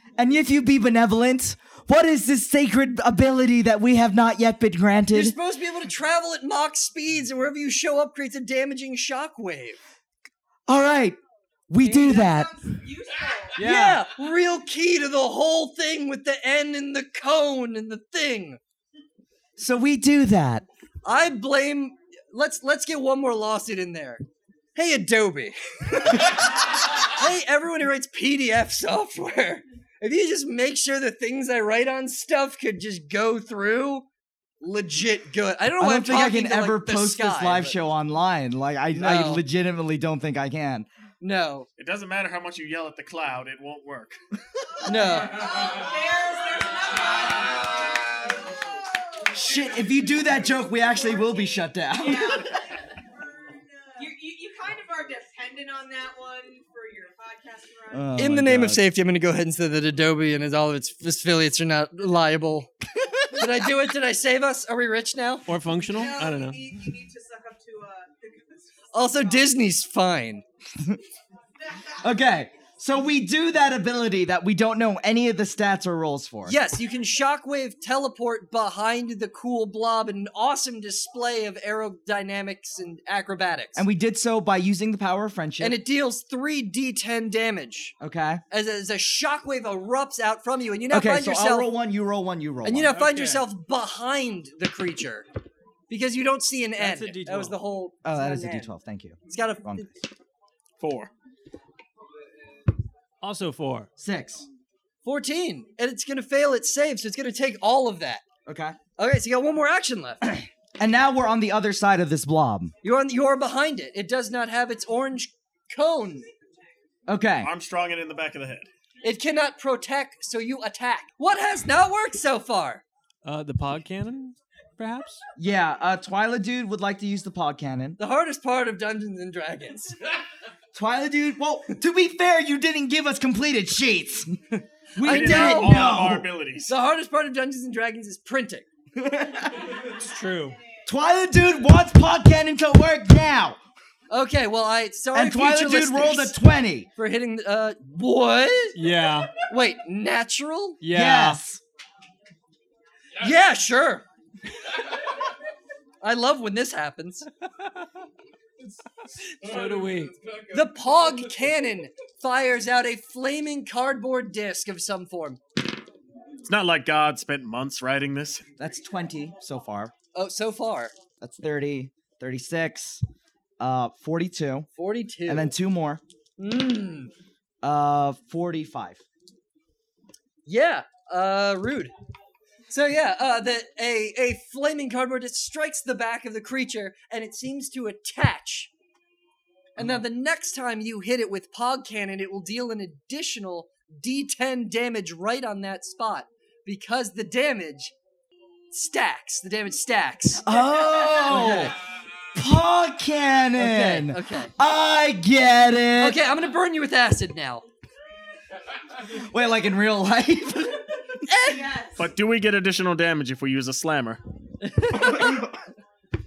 and if you be benevolent, what is this sacred ability that we have not yet been You're granted? supposed to be able to travel at Mach speeds, and wherever you show up creates a damaging shockwave. All right, we do that. Yeah. real key to the whole thing with the N and the cone and the thing. So we do that. I blame. Let's let's get one more lawsuit in there. Hey Adobe. hey everyone who writes PDF software. If you just make sure the things I write on stuff could just go through, legit good. I don't know. I why don't I'm think I talking can to, like, ever the post this sky, live but- show online. Like I, I No. legitimately don't think I can. No, It doesn't matter how much you yell at the cloud, it won't work. no. Shit, if you do that joke, we actually will be shut down. You, you, you kind of are dependent on that one for your podcast to run. Oh In my the name of God. safety, I'm going to go ahead and say that Adobe and all of its affiliates are not liable. Did I do it? Did I save us? Are we rich now? Or functional? No, I don't you know. Need, you need to suck up to uh. the- Also, Disney's fine. Okay, so we do that ability that we don't know any of the stats or rolls for. Yes, you can shockwave teleport behind the cool blob in an awesome display of aerodynamics and acrobatics. And we did so by using the power of friendship. and it deals 3d10 damage okay. as, as a shockwave erupts out from you, and you now Okay, find so yourself I'll roll one, you roll one, you roll and you one. now find Okay. yourself behind the creature because you don't see an That's end. a D12. That was the whole. oh, that it's is a not an end. d12. Thank you. It's got a Wrong. Four. Also four. Six. 14, and it's gonna fail its save, so it's gonna take all of that. Okay. Okay, so you got one more action left. And now we're on the other side of this blob. You're on. You're behind it. It does not have its orange cone. Okay. Armstrong it in the back of the head. It cannot protect, so you attack. What has not worked so far? Uh, the pod cannon, perhaps? Yeah, uh, Twyla Dude would like to use the pod cannon. The hardest part of Dungeons and Dragons. Twyla Dude, well, to be fair, you didn't give us completed sheets. We I didn't know. know. All of our abilities. the hardest part of Dungeons and Dragons is printing. It's true. Twyla Dude wants pod cannon to work now. Okay, well I sorry And Twyla future Dude rolled a listeners 20. for hitting. the- Uh, what? Yeah. Wait, natural? Yeah. Yes. Yeah, sure. I love when this happens. So do we. The Pog cannon fires out a flaming cardboard disc of some form. It's not like God spent months writing this. That's 20 so far. Oh, so far. That's 30, 36, uh, 42, 42. and then two more. Mm, Uh, 45. yeah, uh, rude. So yeah, uh, the, a, a flaming cardboard disc strikes the back of the creature, and it seems to attach. And now the next time you hit it with Pog cannon, it will deal an additional D10 damage right on that spot, because the damage stacks. The damage stacks. Oh, pod Okay, cannon. okay. I get it. Okay, I'm gonna burn you with acid now. Wait, like in real life? Yes. But do we get additional damage if we use a slammer?